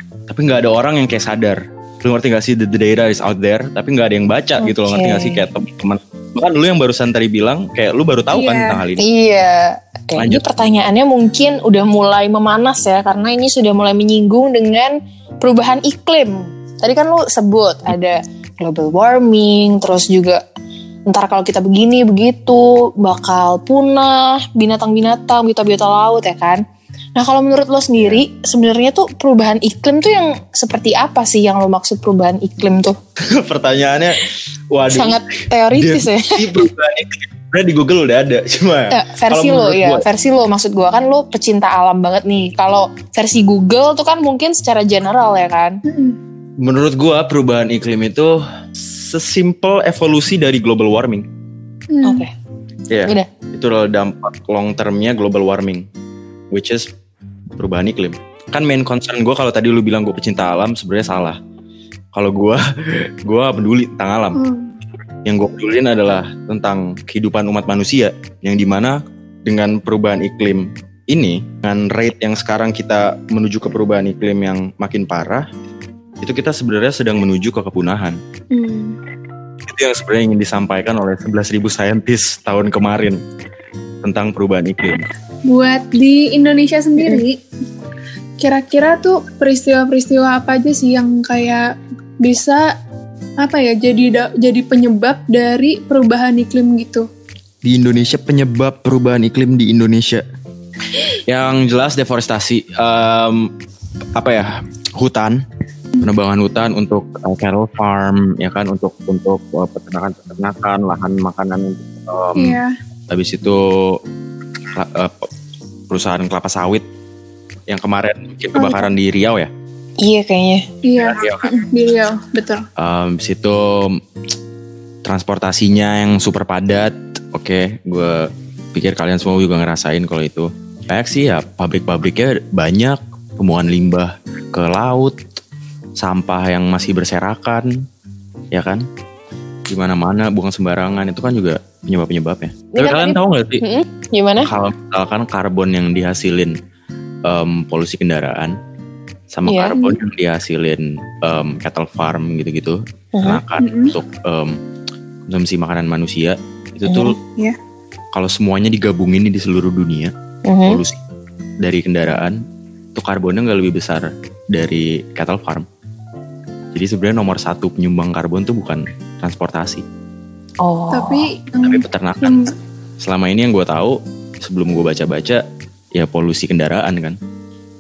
Tapi nggak ada orang yang kayak sadar. Lu ngerti gak sih the, the data is out there, tapi nggak ada yang baca gitu loh. Ngerti gak sih kayak teman-teman. Bahkan lu yang barusan tadi bilang kayak lu baru tahu kan Iya. tentang hal ini. Iya. Oke, ini Lanjut. pertanyaannya mungkin udah mulai memanas ya karena ini sudah mulai menyinggung dengan perubahan iklim. Tadi kan lu sebut ada global warming, terus juga ntar kalau kita begini begitu bakal punah binatang-binatang, biota-biota laut ya kan. Nah kalau menurut lo sendiri sebenarnya tuh perubahan iklim tuh yang seperti apa sih yang lo maksud perubahan iklim tuh? Pertanyaannya, waduh. Sangat teoritis ya. Perubahan iklim. Sebenarnya di Google udah ada, cuma Eh, versi lo ya, gua- versi lo maksud gua kan lo pecinta alam banget nih. Kalau versi Google tuh kan mungkin secara general ya kan. menurut gua perubahan iklim itu sesimpel evolusi dari global warming. Hmm. Oke. Iya. Udah. Itu adalah dampak long termnya global warming, which is perubahan iklim. Kan main concern gue kalau tadi lu bilang gue pecinta alam sebenarnya salah. Kalau gue, gue peduli tentang alam. Hmm. Yang gue pedulin adalah tentang kehidupan umat manusia, yang di mana dengan perubahan iklim ini, dengan rate yang sekarang kita menuju ke perubahan iklim yang makin parah, itu kita sebenarnya sedang menuju ke kepunahan. Hmm. Itu yang sebenarnya ingin disampaikan oleh 11.000 saintis tahun kemarin tentang perubahan iklim. Buat di Indonesia sendiri, kira-kira tuh peristiwa-peristiwa apa aja sih yang kayak bisa apa ya jadi da- jadi penyebab dari perubahan iklim gitu? Di Indonesia penyebab perubahan iklim di Indonesia. Yang jelas deforestasi, Em, apa ya hutan, penebangan hutan untuk uh, cattle farm, ya kan untuk untuk uh, peternakan-peternakan, lahan makanan em, Iya. habis itu uh, perusahaan kelapa sawit yang kemarin bikin kebakaran di Riau ya. Iya kayaknya. Iya, Riau kan. di Riau, betul. Um, Habis itu transportasinya yang super padat. Oke, gue pikir kalian semua juga ngerasain kalau itu. Banyak sih ya pabrik-pabriknya banyak, pembuangan limbah ke laut, sampah yang masih berserakan, ya kan? Di mana-mana buang sembarangan itu kan juga penyebab-penyebabnya. Tapi kan kalian tahu nggak sih Mm-mm. Gimana? kalau misalkan karbon yang dihasilin em, polusi kendaraan sama Iya. karbon yang dihasilin em, cattle farm gitu-gitu Mhm. untuk em, konsumsi makanan manusia itu tuh Iya. kalau semuanya digabungin di seluruh dunia Mhm. polusi dari kendaraan itu karbonnya nggak lebih besar dari cattle farm jadi sebenarnya nomor satu penyumbang karbon tuh bukan transportasi Oh. Tapi tapi peternakan yang selama ini yang gue tahu sebelum gue baca-baca ya polusi kendaraan kan